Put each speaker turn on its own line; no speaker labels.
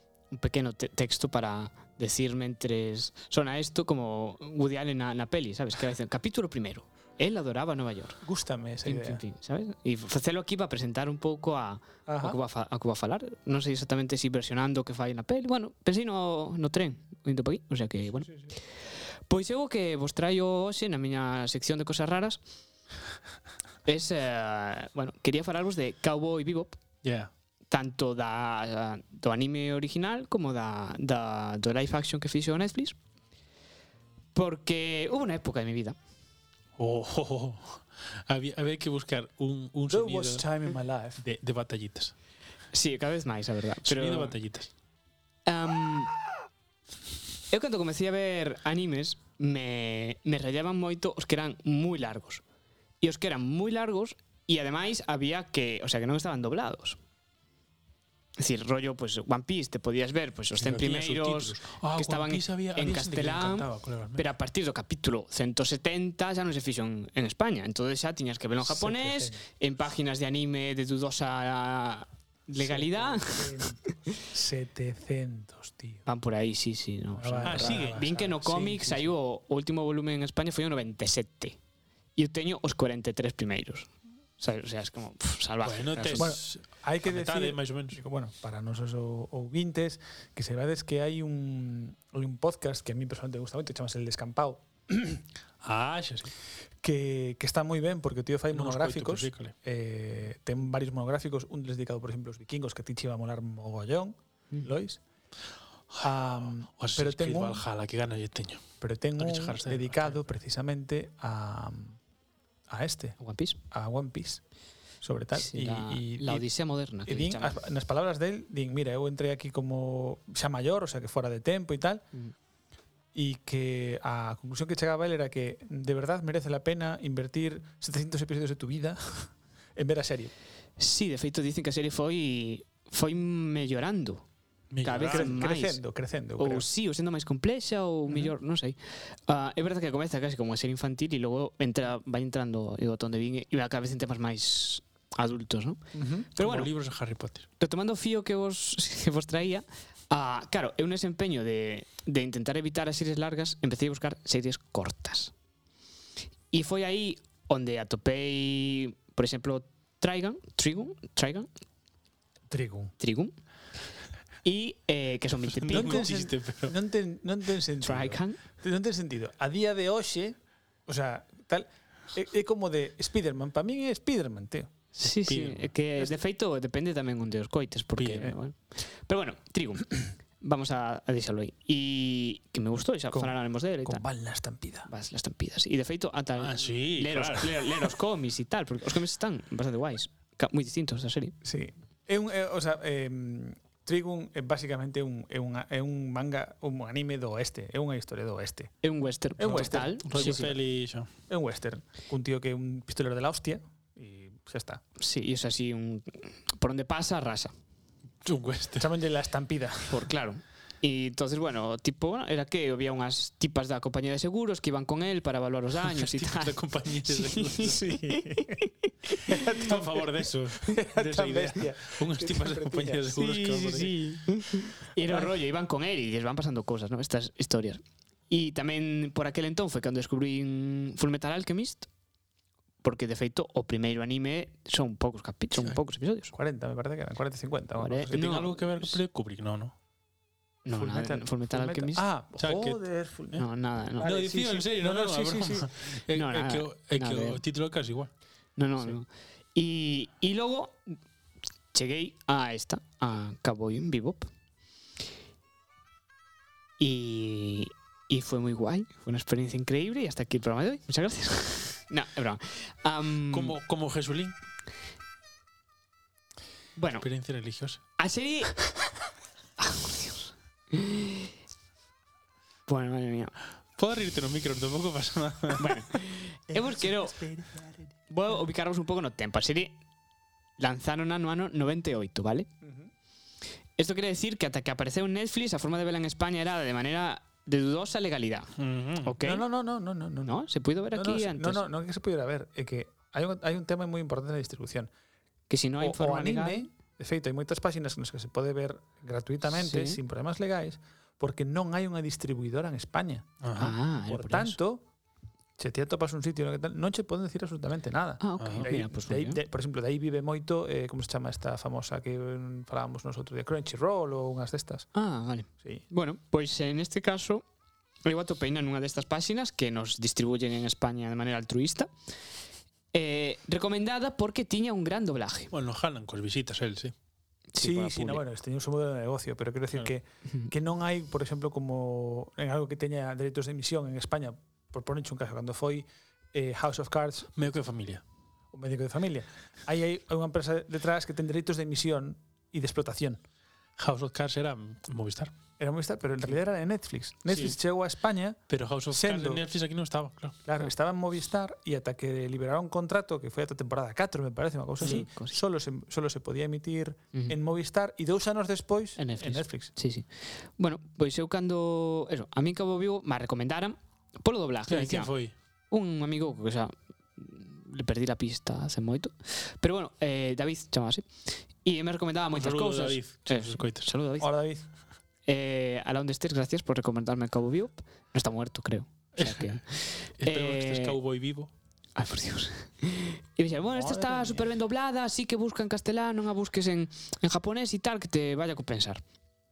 un pequeno te texto para decirme mentres sona isto como Woody Allen na, na peli, sabes? Que vai dicir, capítulo primeiro. Él adoraba Nova York.
Gústame esa
Pim, pim,
idea.
pim, sabes? E facelo aquí para presentar un pouco a,
Ajá.
ao que, va a, fa- ao que va a falar. Non sei exactamente se versionando o que fai na peli. Bueno, pensei no, no tren, indo pa aquí. O sea que, bueno. Pois eu o que vos traio hoxe na miña sección de cosas raras es, eh, bueno, quería falarvos de Cowboy Bebop,
Yeah.
tanto da, do anime original como da, da, do live action que fixo Netflix. Porque hubo unha época de mi vida
Oh, oh, oh. Había, había que buscar un, un
There
sonido
was time in my life.
de, de batallitas.
Sí, cada vez máis, a verdad. Pero...
Sonido de batallitas.
Um, eu cando comecei a ver animes me, me rayaban moito os que eran moi largos. E os que eran moi largos e ademais había que, o sea, que non estaban doblados. É dicir, rollo, pues, One Piece, te podías ver pues, os 100
Pero tiña
primeiros,
subtítulos. Ah,
que
One
estaban
Piece había-
en
había xente que le
castelán,
encantaba, colegas meus.
pero a partir do capítulo 170 xa non se fixo en, en España. Entonces xa tiñas que verlo en japonés, en páginas de anime de dudosa legalidad.
700, tío.
Van por aí, sí, sí. No, o sea,
Ah, sigue.
Vin que no cómic
Sí, sí,
saiu o último volumen en España foi o 97. E eu teño os 43 primeiros. Sabes, o sea, es como pff, salvaje.
Bueno, tes,
Bueno, hai que
a metade,
decir
máis ou menos.
Digo, bueno, para nosos ou- ouvintes, que saibades que hai un, hai un podcast que a mí personalmente me gusta moito, chamas El Descampado,
Ah, xa sí.
que, que está moi ben porque o tío fai
Non os coito,
monográficos
pero sí, cole.
eh, ten varios monográficos un deles dedicado por exemplo aos vikingos que a ti che va a molar mogollón Lois um, pero
O Assassin's
ten
Creed
un,
Valhalla, que ganas lle teño.
pero ten un
Hay que chegarse de
dedicado precisamente a a este
One Piece.
a One Piece sobre tal y,
Sí, la,
y,
la
y- ah,
Odisea moderna.
e
Que
din,
din,
as, nas palabras del, din, mira, eu entrei aquí como xa maior, o sea, que fora de tempo e tal,
Mm.
e que a conclusión que chegaba él era que de verdad merece la pena invertir 700 episodios de tu vida en ver a serie.
sí, de feito dicen que a serie foi foi mellorando. Cada vez
Cre
máis.
crecendo, crecendo, eu creo.
Ou si, sí, ou sendo máis complexa ou mellor, non sei. Ah, é verdade que comeza casi como a ser infantil e logo entra vai entrando e o botón de Bing e cada vez en temas máis adultos, non?
Ujú.
Pero
Como
bueno,
libros de Harry Potter.
retomando o fío que vos, que vos traía, ah, claro, é un desempeño de, de intentar evitar as series largas, empecé a buscar series cortas. E foi aí onde atopei, por exemplo, Trigun, Trigun, Trigun,
Trigo.
Trigun, e eh, que son 20
Non
Non
pico,
ten,
un chiste,
sen-
pero-
non ten, non ten sentido.
Trigun,
Non ten sentido. A día de hoxe, o sea, tal, é, é como de Spiderman, para min é Spiderman, tío.
Sí, sí, é
Spiderman.
que de feito depende tamén onde os coites, porque eh,
Spiderman.
bueno. Pero bueno, Trigun. Vamos a, a deixalo aí. E que me gustou, xa
Con-
falaremos dele e
Con
tal.
van la estampida.
Vas las tampidas. E de feito, ata
Ah, sí,
ler,
claro.
os, ler, ler os cómics e tal, porque os cómics están bastante guais, ca- moi distintos da serie.
Sí. É un, é, o sea, eh, Trigun é basicamente un, é, unha, é un manga, un anime do oeste, é unha historia do oeste.
É un western.
É un
total.
western.
Rollo
Sí, sí.
Feli, xa.
É un western, cun tío que é un pistolero de la hostia e xa está.
Sí, y es así un... Por donde pasa, rasa.
Un western.
Chámanlle la estampida.
Por claro. E entonces, bueno, o tipo, bueno, era que había unhas tipas da compañía de seguros que iban con él para evaluar os daños e
Tipos
tal.
de compañía de
Sí,
seguros.
sí.
Estou a favor deso. De esa
Tan
idea.
bestia.
Unhas tipas de compañía de seguros que
sí, sí. E era o rollo, iban con él e les van pasando cosas, ¿no? estas historias. E tamén por aquel entón foi cando descubrín Fullmetal Alchemist, porque de feito o primeiro anime son poucos capítulos, son
Sí.
poucos episodios.
40, me parece que eran, 40, 50.
Vale.
Vale.
¿eh? Que ten
No.
algo que ver con Freddy Kubrick, no, no.
No, nada, Fullmetal, Alchemist.
Ah,
O sea, que-
joder, Full Metal.
No, nada, no.
Vale,
no,
sí,
dicío en
sí.
serio, no,
No,
no,
no, sí, sí, sí.
É,
No,
é
nada,
que, o- é que
nada.
o título é casi igual.
No, no,
Sí.
no. Y, y luego llegué a esta, a Cowboy Bebop. Y, y fue muy guay, fue una experiencia increíble y hasta aquí el programa de hoy. Muchas gracias. no, es broma. Am,
Como como Jesulín,
Bueno,
experiencia religiosa.
a serie... Ah, Dios. Bueno, madre mía.
Podo rirte no micro, tampouco pasa nada.
Bueno, hemos quero... Vou a ubicarvos un pouco no tempo. A serie lanzaron no ano 98, vale?
Ujú.
Esto quiere decir que hasta que apareceu en Netflix, a forma de verla en España era de maneira de dudosa legalidad. ¿Ok?
No, no, no, no, no, no.
¿No? ¿Se pudo ver
No,
aquí
no, sí,
antes?
no, no, no que se pudiera ver, é que hai un, hai un tema moi importante na distribución.
Que si no hay
o, o
forma legal...
anime, de feito, hai moitas páxinas nas que se pode ver gratuitamente,
Sí.
sin problemas legais, porque non hai unha distribuidora en España.
Ah, era
Ajá.
Por,
por eso.
tanto, se te atopas un sitio no que tal, non che poden decir absolutamente nada.
Ah, ok.
Ajá.
De aí-
Mira, pues,
de aí-
mira.
de- por exemplo, de aí vive moito, eh, como se chama esta famosa que mm, falábamos nosotros de Crunchyroll ou unhas destas.
Ah, vale.
Sí.
Bueno, pois en este caso eu atopeina nunha destas páxinas que nos distribuyen en España de maneira altruista. Eh, recomendada porque tiña un gran doblaje.
Bueno, jalan cos visitas el, sí.
Sí,
para Mm.
sí, no,
público.
bueno, este é un seu modelo de negocio, pero quero decir
Claro.
que que non hai, por exemplo, como en algo que teña dereitos de emisión en España, por ponerche un caso, cando foi eh, House of Cards,
Medio que familia.
o médico de familia, aí hai unha empresa detrás que ten dereitos de emisión e de explotación.
House of Cards era Movistar.
Era moi pero en realidad era de Netflix. Netflix chegou a España,
Pero House of
Sendo.
Cards en Netflix aquí non estaba, claro.
claro, estaba en Movistar e ata que liberaron un contrato que foi ata temporada 4, me parece, unha cousa así,
Sí, cousa.
solo se, solo se podía emitir
Ujú.
en Movistar e dous anos despois
En Netflix.
en Netflix.
Sí, sí. Bueno, pois eu cando, eso, a min Cabo Vivo me recomendaran polo doblaje.
Claro,
Dicía,
quen foi?
un amigo que, o sea, le perdí la pista hace moito. Pero bueno, eh, David chamase. E me recomendaba moitas
saludo,
cousas.
David, se
Eh,
nos escoitas.
saludo, David.
Hola, David.
Eh, a la onde estés, gracias por recomendarme Cabo Vivo. No está muerto, creo. O sea que...
Espero que
Eh,
estés cowboy vivo.
Ay, por Dios. E dixen, bueno, esta
Madre
está
mía.
super ben doblada, así que busca en castelán, non a busques en, en japonés e tal, que te vaya a compensar.